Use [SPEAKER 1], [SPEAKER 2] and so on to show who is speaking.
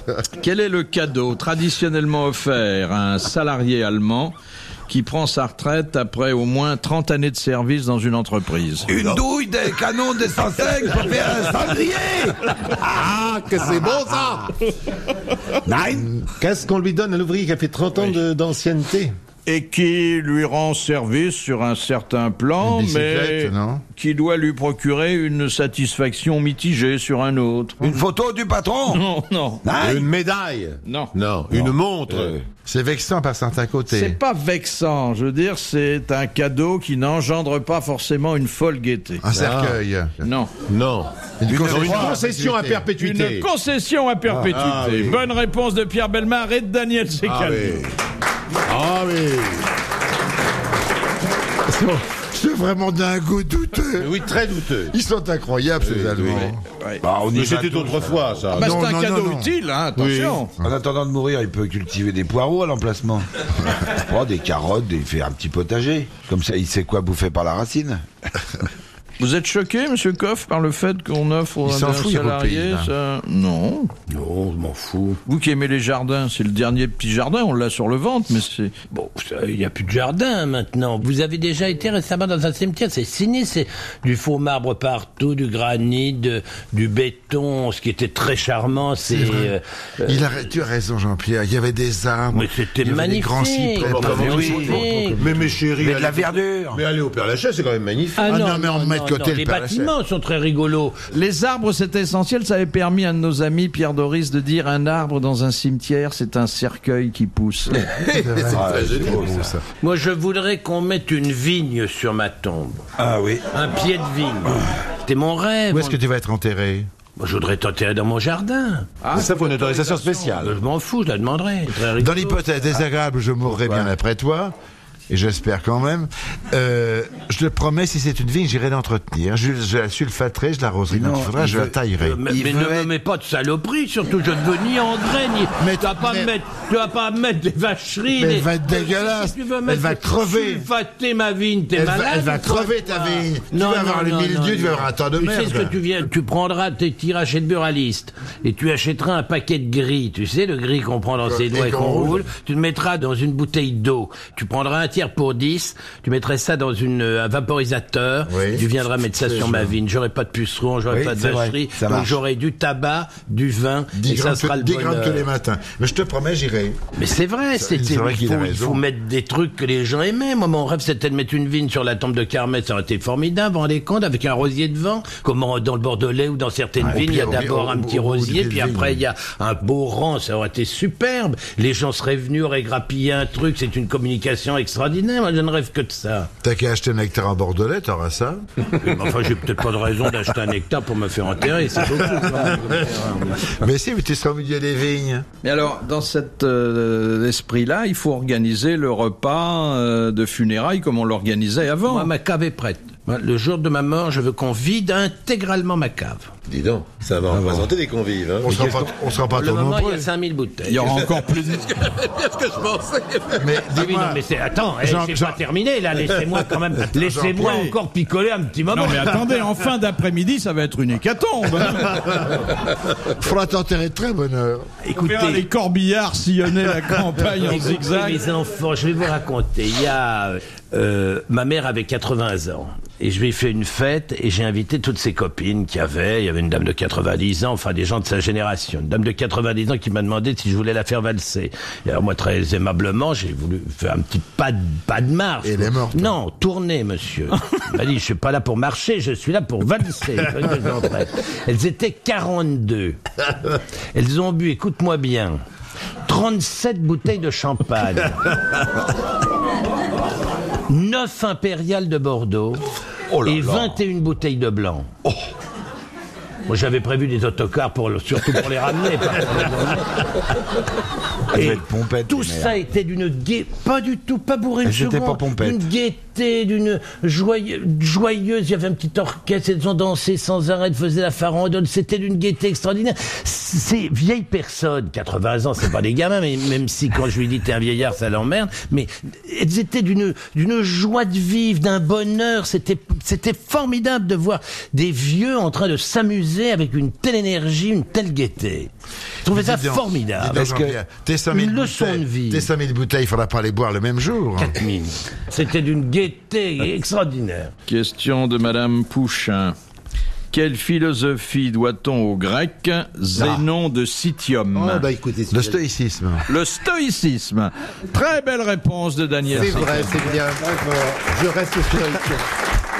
[SPEAKER 1] Quel est le cadeau traditionnellement offert à un salarié allemand qui prend sa retraite après au moins 30 années de service dans une entreprise
[SPEAKER 2] Une douille des canons de 105 pour faire un cendrier
[SPEAKER 3] Ah, que c'est bon ça
[SPEAKER 2] Nein
[SPEAKER 3] Qu'est-ce qu'on lui donne à l'ouvrier qui a fait 30 ans de- d'ancienneté
[SPEAKER 1] Et qui lui rend service sur un certain plan,
[SPEAKER 4] Une bicyclette,
[SPEAKER 1] mais
[SPEAKER 4] non
[SPEAKER 1] qui doit lui procurer une satisfaction mitigée sur un autre.
[SPEAKER 2] Une photo du patron
[SPEAKER 1] Non, non,
[SPEAKER 3] Une médaille
[SPEAKER 1] non.
[SPEAKER 3] Non, une montre
[SPEAKER 4] C'est vexant par certains
[SPEAKER 1] C'est
[SPEAKER 4] côtés.
[SPEAKER 1] pas vexant, je veux dire, c'est un cadeau qui n'engendre pas forcément une folle gaieté.
[SPEAKER 4] Un cercueil.
[SPEAKER 1] Non.
[SPEAKER 3] Non. Une,
[SPEAKER 4] concession
[SPEAKER 3] une
[SPEAKER 4] à
[SPEAKER 3] concession à
[SPEAKER 1] Une
[SPEAKER 3] perpétuité.
[SPEAKER 1] concession à perpétuité.
[SPEAKER 3] Ah, oui.
[SPEAKER 1] Bonne réponse de Pierre Bellemare et de Daniel
[SPEAKER 3] Ah
[SPEAKER 1] Secaldi.
[SPEAKER 3] oui. Ah oui.
[SPEAKER 4] C'est vraiment d'un goût
[SPEAKER 3] Mais
[SPEAKER 4] douteux.
[SPEAKER 3] Oui, très douteux.
[SPEAKER 4] Ils sont incroyables, ces Allemands.
[SPEAKER 1] Ouais.
[SPEAKER 2] Bah, on y
[SPEAKER 3] Mais
[SPEAKER 2] va
[SPEAKER 3] c'était
[SPEAKER 2] tous.
[SPEAKER 3] autrefois ça.
[SPEAKER 1] Bah,
[SPEAKER 4] non,
[SPEAKER 1] c'est un
[SPEAKER 4] non,
[SPEAKER 1] cadeau
[SPEAKER 4] non, non.
[SPEAKER 1] utile, hein, attention.
[SPEAKER 2] En attendant de mourir, il peut cultiver des poireaux à l'emplacement. Oh, des carottes, des- il fait un petit potager. Comme ça, il sait quoi bouffer par la racine.
[SPEAKER 1] Vous êtes choqué, Monsieur Koff, par le fait qu'on offre aux
[SPEAKER 4] Ils s'en foutent,
[SPEAKER 1] salariés
[SPEAKER 4] les pays,
[SPEAKER 1] ça Non.
[SPEAKER 5] Non, je m'en fous.
[SPEAKER 1] Vous qui aimez les jardins, c'est le dernier petit jardin, on l'a sur le ventre, mais c'est...
[SPEAKER 6] Bon, ça, il n'y a plus de jardin maintenant. Vous avez déjà été récemment dans un cimetière, c'est sinistre. C'est du faux marbre partout, du granit, de- du béton. Ce qui était très charmant, c'est. euh, euh,
[SPEAKER 4] Il a, tu as raison, Jean-Pierre. Il y avait des arbres.
[SPEAKER 6] mais c'était
[SPEAKER 4] il y avait des
[SPEAKER 6] magnifique.
[SPEAKER 4] grands
[SPEAKER 3] Eh
[SPEAKER 4] cyprès.
[SPEAKER 3] ben,
[SPEAKER 6] Ah,
[SPEAKER 4] Pardon,
[SPEAKER 6] mais
[SPEAKER 4] Bah, oui.
[SPEAKER 6] oui.
[SPEAKER 3] Mais mes chéris,
[SPEAKER 2] Mais de la
[SPEAKER 3] allez-
[SPEAKER 2] verdure
[SPEAKER 3] mais aller au Père Lachaise, c'est quand même magnifique.
[SPEAKER 4] Ah non, mais on met de côté le
[SPEAKER 6] Les
[SPEAKER 4] Père
[SPEAKER 6] bâtiments sont très rigolos.
[SPEAKER 1] Les arbres, c'est essentiel, ça avait permis à un de nos amis, Pierre Doris, de dire un arbre dans un cimetière, c'est un cercueil qui pousse.
[SPEAKER 6] Moi, je voudrais qu'on mette une vigne sur ma tombe.
[SPEAKER 2] Ah oui.
[SPEAKER 6] Un pied de vigne. C'était mon rêve.
[SPEAKER 4] Ah. Où est-ce que tu vas être enterré
[SPEAKER 6] Moi, je voudrais t'enterrer dans mon jardin.
[SPEAKER 3] Ah, ça faut une autorisation spéciale.
[SPEAKER 6] Je m'en fous, je la demanderai. C'est très
[SPEAKER 4] Ah. Dans
[SPEAKER 6] rigolo.
[SPEAKER 4] l'hypothèse désagréable, je mourrai bien après toi. Et j'espère quand même. Euh, je te promets, si c'est une vigne, j'irai l'entretenir. Je, je la sulfaterai, je l'arroserai quand il faudra, je la taillerai.
[SPEAKER 6] Euh, Mais,
[SPEAKER 2] Il
[SPEAKER 6] mais
[SPEAKER 2] veut
[SPEAKER 6] ne me
[SPEAKER 2] être-
[SPEAKER 6] mets pas de saloperie, surtout je ne veux ni engrais, ni.
[SPEAKER 4] Mais
[SPEAKER 6] tu vas
[SPEAKER 4] tu-
[SPEAKER 6] pas
[SPEAKER 4] mais-
[SPEAKER 6] me mettre, tu vas pas me mettre des vacheries.
[SPEAKER 4] Mais elle
[SPEAKER 6] des-
[SPEAKER 4] va être
[SPEAKER 6] Si
[SPEAKER 4] dégueulasse.
[SPEAKER 6] tu veux
[SPEAKER 4] Elle
[SPEAKER 6] mettre-
[SPEAKER 4] va crever.
[SPEAKER 6] Sulfater ma vigne, t'es
[SPEAKER 4] Elle va-
[SPEAKER 6] malade.
[SPEAKER 4] elle va
[SPEAKER 6] ou quoi, Ah.
[SPEAKER 4] crever ta
[SPEAKER 6] toi
[SPEAKER 4] vigne. Tu vas avoir le mildiou, tu vas avoir un tas de
[SPEAKER 6] Tu
[SPEAKER 4] merde.
[SPEAKER 6] sais ce que tu viens, tu prendras tes tirages chez le buraliste et tu achèteras un paquet de gris, tu sais, le gris qu'on prend dans ses doigts et
[SPEAKER 4] qu'on
[SPEAKER 6] qu'on
[SPEAKER 4] roule.
[SPEAKER 6] roule. Tu le mettras dans une bouteille d'eau. Tu prendras un tiers pour 10, tu mettrais ça dans une, euh, un vaporisateur.
[SPEAKER 4] Oui.
[SPEAKER 6] Tu viendras mettre ça sur ma vigne. J'aurai pas de puceron, j'aurai
[SPEAKER 2] Oui,
[SPEAKER 6] pas de
[SPEAKER 2] c'est vrai,
[SPEAKER 6] vacherie.
[SPEAKER 2] ça
[SPEAKER 6] donc
[SPEAKER 2] marche.
[SPEAKER 6] j'aurai du tabac, du vin,
[SPEAKER 4] 10
[SPEAKER 6] et ça
[SPEAKER 4] grammes,
[SPEAKER 6] sera
[SPEAKER 4] que-
[SPEAKER 6] le
[SPEAKER 4] 10 grammes
[SPEAKER 6] bonheur.
[SPEAKER 4] tous les matins. Mais je te promets, j'irai.
[SPEAKER 6] Mais c'est vrai,
[SPEAKER 4] C'est-
[SPEAKER 6] c'était,
[SPEAKER 4] c'est vrai
[SPEAKER 6] il,
[SPEAKER 4] qu'il a
[SPEAKER 6] faut, il
[SPEAKER 4] raison.
[SPEAKER 6] faut mettre des trucs que les gens aimaient. Moi, mon rêve, c'était de mettre une vigne sur la tombe de Carmet. Ça aurait été formidable, vous vous rendez compte, avec un rosier de vent. Comme en- dans le Bordelais ou dans certaines
[SPEAKER 4] Ah, au
[SPEAKER 6] vignes, il y a
[SPEAKER 4] pied- au-
[SPEAKER 6] d'abord
[SPEAKER 4] au-
[SPEAKER 6] un
[SPEAKER 4] au-
[SPEAKER 6] petit
[SPEAKER 4] au bout du
[SPEAKER 6] rosier,
[SPEAKER 4] pied de
[SPEAKER 6] puis
[SPEAKER 4] vigne.
[SPEAKER 6] après, il y a un beau rang. Ça aurait été superbe. Les gens seraient venus, auraient grappillé un truc. C'est une communication extraordinaire. Moi, je ne rêve que de ça.
[SPEAKER 4] T'as qu'à acheter un nectar en bordelais, t'auras ça.
[SPEAKER 6] Mais enfin, j'ai peut-être pas de raison d'acheter un hectare pour me faire enterrer. C'est beaucoup.
[SPEAKER 4] mais si, mais tu seras au milieu des vignes.
[SPEAKER 1] Mais alors, dans cet euh, esprit-là, il faut organiser le repas euh, de funérailles comme on l'organisait avant.
[SPEAKER 6] Moi, ma cave est prête. Le jour de ma mort, je veux qu'on vide intégralement ma cave.
[SPEAKER 3] Dis donc, ça va représenter des convives. Hein.
[SPEAKER 4] On sera pas, on sera pas
[SPEAKER 6] Pour le
[SPEAKER 4] trop
[SPEAKER 6] moment, il y
[SPEAKER 4] nombreux.
[SPEAKER 6] a 5000 bouteilles.
[SPEAKER 1] Il y aura encore plus de...
[SPEAKER 4] Mais
[SPEAKER 6] Ah oui, non,
[SPEAKER 4] dis-moi,
[SPEAKER 6] mais c'est... Attends, eh,
[SPEAKER 4] Jean-
[SPEAKER 6] c'est
[SPEAKER 4] Jean-
[SPEAKER 6] pas terminé, là. Laissez-moi quand même... Laissez-moi
[SPEAKER 4] Jean-Pierre.
[SPEAKER 6] encore picoler un petit moment.
[SPEAKER 1] Non mais attendez, en fin d'après-midi, ça va être une hécatombe. hein.
[SPEAKER 4] faudra t'enterrer de très bonne heure.
[SPEAKER 1] On verra les
[SPEAKER 6] Écoutez...
[SPEAKER 1] corbillards sillonner la campagne en
[SPEAKER 6] écoutez,
[SPEAKER 1] zigzag.
[SPEAKER 6] mes enfants, je vais vous raconter. Il y a... euh, ma mère avait 80 ans. Et je lui ai fait une fête et j'ai invité toutes ses copines qu'il y avait. Il y avait une dame de 90 ans, enfin des gens de sa génération. Une dame de 90 ans qui m'a demandé si je voulais la faire valser. Et alors moi, très aimablement, j'ai voulu faire un petit pas de, pas de marche.
[SPEAKER 4] Et elle est morte.
[SPEAKER 6] Non, tourner, monsieur. Elle m'a dit, je suis pas là pour marcher, je suis là pour valser. Je rentrais. Elles étaient 42. Elles ont bu, écoute-moi bien, 37 bouteilles de champagne. 9 impériales de Bordeaux et 21 bouteilles de blanc. Moi, j'avais prévu des autocars pour le- surtout pour les ramener. pas pour les emmener. Et tout ça était d'une gaieté, pas du tout, pas bourré une
[SPEAKER 2] Elles étaient
[SPEAKER 6] seconde,
[SPEAKER 2] pas pompettes.
[SPEAKER 6] D'une gaieté, d'une joye- joyeuse. Il y avait un petit orchestre, elles ont dansé sans arrêt, elles faisaient la farandole. C'était d'une gaieté extraordinaire. Ces vieilles personnes, 80 ans, c'est pas des gamins, mais même si quand je lui dis t'es un vieillard, ça l'emmerde. Mais elles étaient d'une d'une joie de vivre, d'un bonheur. C'était c'était formidable de voir des vieux en train de s'amuser avec une telle énergie, une telle gaieté. Je trouvais ça
[SPEAKER 4] Dis donc, dis
[SPEAKER 6] formidable.
[SPEAKER 4] donc,
[SPEAKER 6] Parce que-
[SPEAKER 4] Jean-Pierre, Tes 5000
[SPEAKER 6] une leçon de
[SPEAKER 4] bouteilles,
[SPEAKER 6] vie.
[SPEAKER 4] tes 5000 bouteilles, il faudra pas les boire le même jour.
[SPEAKER 6] Mine. C'était d'une
[SPEAKER 3] Ah.
[SPEAKER 6] gaieté extraordinaire.
[SPEAKER 1] Question de Madame Pouchin. Quelle philosophie doit-on aux Grecs Zénon de Citium
[SPEAKER 3] Ah. Oh, bah écoutez,
[SPEAKER 4] Le stoïcisme.
[SPEAKER 1] Le stoïcisme. Très belle réponse de Daniel.
[SPEAKER 3] c'est
[SPEAKER 1] Sica.
[SPEAKER 3] vrai, c'est bien. Je reste stoïque.